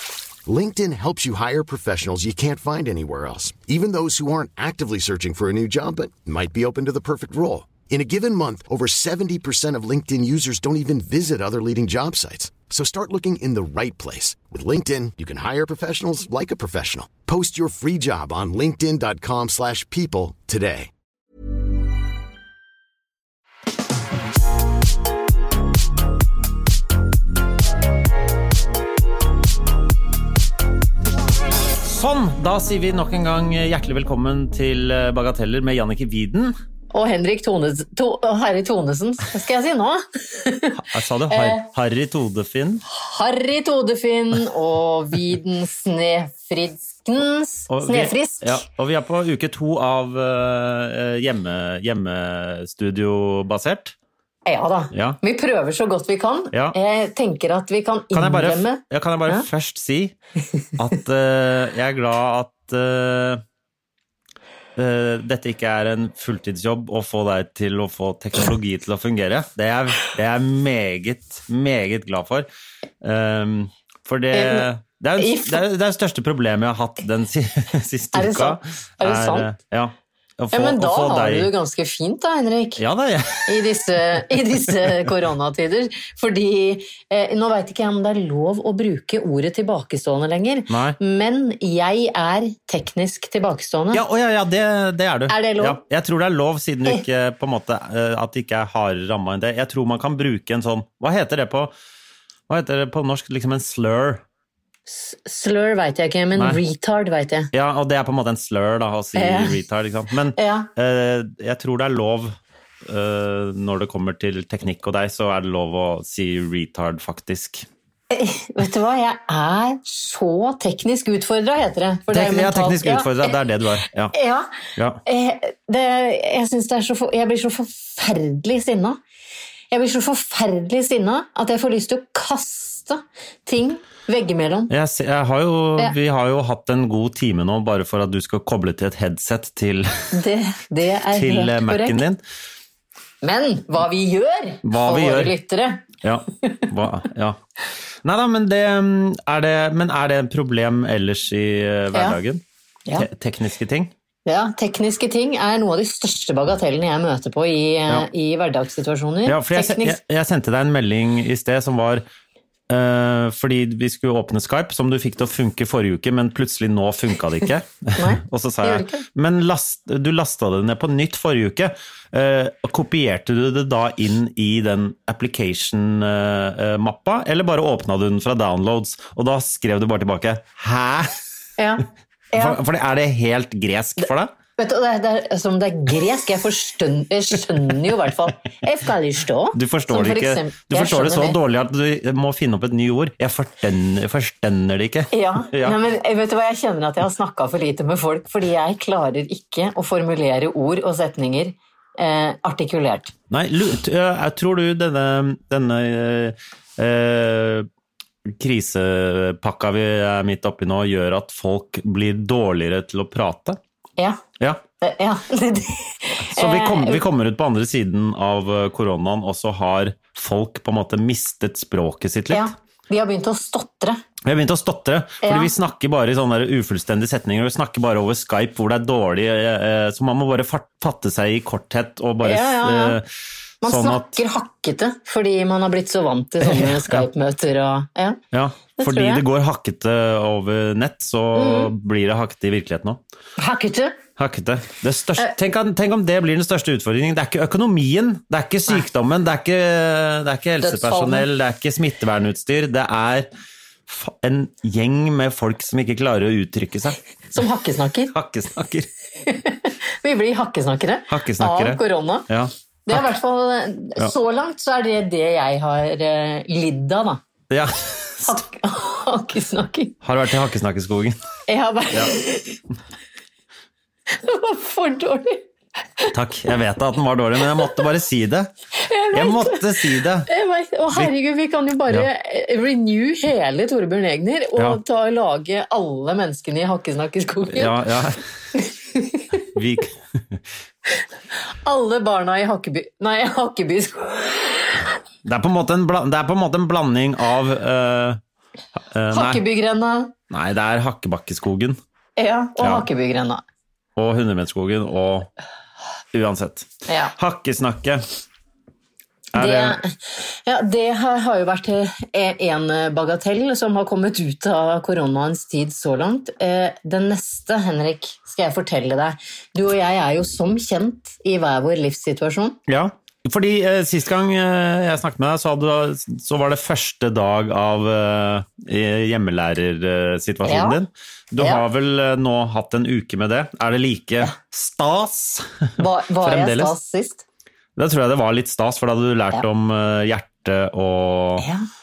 LinkedIn helps you hire professionals you can't find anywhere else, even those who aren't actively searching for a new job but might be open to the perfect role. In a given month, over 70% of LinkedIn users don't even visit other leading job sites. So start looking in the right place. With LinkedIn, you can hire professionals like a professional. Post your free job on linkedin.com slash people today. Sånn, da sier vi nok en gang eh, hjertelig velkommen til eh, Bagateller med Jannicke Wieden. Og Henrik Tones, to, Harry Tonesen, hva skal jeg si nå? Jeg sa det, har, Harry Todefinn. Harry Todefinn og Widen Snefridskens Og vi- Snefrisk. Ja, og vi er på uke to av eh, hjemme, hjemmestudio-basert. Ja da. Ja. Vi prøver så godt vi kan. Ja. Jeg tenker at vi kan Kan jeg bare, innrømme ja, kan jeg bare Ja. først si at eh, jeg er glad at eh, eh, dette ikke er en fulltidsjobb å få deg til å få teknologi til å fungere. Det er jeg- det er jeg meget, meget glad for. Um, for det, Eh, det er jo If- det, er, det er største problemet jeg har hatt den si- siste Er det uka. sant? Er det eh, sant? Ja. Å ja, få- Men å da få har deg- du det ganske fint da, Henrik, Ja da, jeg, i disse, i disse koronatider. Fordi eh, nå veit ikke jeg om det er lov å bruke ordet tilbakestående lenger, Nei. men jeg er teknisk tilbakestående. Ja, å ja, ja det, det er du. Er det lov? Ja, jeg tror det er lov, siden du ikke på en måte, eh, at det ikke er hardere ramma enn det. Jeg tror man kan bruke en sånn Hva heter det på, hva heter det på norsk? Liksom en slur. Slur veit jeg ikke, men Nei. retard veit jeg. Ja, og det er på en måte en slur, da, å si Ja. retard, ikke sant. Men Ja. eh, jeg tror det er lov eh, når det kommer til teknikk og deg, så er det lov å si retard, faktisk. Vet du hva, jeg er så teknisk utfordra, heter det. For det er Tek, ja, mentalt- teknisk utfordra, det er det du er. Ja. Ja. ja. ja. Eh, Det, jeg, synes det er så, for- jeg blir så forferdelig sinna. Jeg blir så forferdelig sinna at jeg får lyst til å kaste ting veggimellom. Jeg, se- jeg har jo, Ja. Vi har jo hatt en god time nå bare for at du skal koble til et headset til Det, det er til eh, helt Mac-en korrekt. din. Men hva vi gjør Hva for vi våre gjør. lyttere Ja. Hva, ja. Nei da, men det, mm, er det Men er det en problem ellers i eh, hverdagen? Ja. Te tekniske ting? ja, Tekniske ting er noe av de største bagatellene jeg møter på i, eh, Ja. i hverdagssituasjoner. Ja, for jeg, se- Teknisk- jeg, jeg sendte deg en melding i sted som var eh, fordi vi skulle åpne Skype, som du fikk til å funke forrige uke, men plutselig nå funka det ikke. Nei, og så sa det jeg gjorde det ikke. Men last, du lasta det ned på nytt forrige uke. Eh, kopierte du det da inn i den application-mappa, eller bare åpna du den fra downloads? Og da skrev du bare tilbake 'hæ'? Ja. Ja. For, for det- er det helt gresk for deg? Vet du, det er, det er, som det er gresk, jeg, forstøn, jeg skjønner jo i hvert fall. Jeg skal ikke stå. Du forstår, Som for det, ikke, eksempel- du Jeg forstår det så skjønner dårlig at du må finne opp et nytt ord. Jeg forstønner, forstønner det ikke. Ja, Ja. Nei, men eh, vet du hva, jeg kjenner at jeg har snakka for lite med folk, fordi jeg klarer ikke å formulere ord og setninger eh, artikulert. Nei, lu- t- jeg tror du denne, denne eh, eh, krisepakka vi er midt oppi nå, gjør at folk blir dårligere til å prate? Ja. Ja. Eh, ja. eh, Så vi, kom, vi kommer ut på andre siden av eh, koronaen, og så har folk på en måte mistet språket sitt litt? ja. Vi har begynt å stotre. Vi har begynt å stotre, fordi Ja. vi snakker bare i sånne der ufullstendige setninger. og Vi snakker bare over Skype hvor det er dårlig, eh, eh, så man må bare fat- fatte seg i korthet og bare Ja, ja, ja. eh, Man sånn at snakker hakkete fordi man har blitt så vant til sånne Skype-møter og ja. ja, Det tror Fordi jeg. Mm. det går hakkete over nett, så blir det hakkete i virkeligheten òg. Hakkete! Hakkete. Det Eh. største, tenk, om- tenk om det blir den største utfordringen. Det er ikke økonomien, det er ikke sykdommen, det er ikke, det er ikke helsepersonell, det er ikke smittevernutstyr. Det er fa- en gjeng med folk som ikke klarer å uttrykke seg. Som hakkesnakker. Hakkesnakker. Vi blir hakkesnakkere, Hakkesnakkere. av korona. Ja. Det er i hvert fall, Ja. Så langt så er det det jeg har eh, lidd av, da. ja. Hak- Hakkesnakking. Har vært i Hakkesnakkeskogen. Jeg har bare Det var for dårlig. Takk. Jeg vet at den var dårlig, men jeg måtte bare si det. Jeg måtte si det. Jeg vet, å herregud, vi kan jo bare Ja. eh, renew hele Torbjørn Egner og Ja. ta og lage alle menneskene i Hakkesnakkeskogen. Ja, ja. Vi, alle barna i Hakkeby Nei, Hakkeby sko- Det er på en måte en, bla, det er på en, måte en blanding av eh, eh, nei, Hakkebygrenda. nei, det er Hakkebakkeskogen Ja, og Ja. Hakkebygrenda. og Hundemeterskogen og Uansett. Ja. Hakkesnakke. Er det, Det, ja, det her har jo vært eh, en bagatell som har kommet ut av koronaens tid så langt. Eh, Den neste, Henrik, skal jeg fortelle deg. Du og jeg er jo som kjent i hver vår livssituasjon. Ja, fordi eh, sist gang eh, jeg snakket med deg, så, hadde, du- så var det første dag av eh, hjemmelærersituasjonen Ja. din. Du Ja. har vel eh, nå hatt en uke med det. Er det like stas? Var, var jeg Fremdeles. stas sist? Da tror jeg det var litt stas, for da hadde du lært Ja. om eh, hjerte og Ja.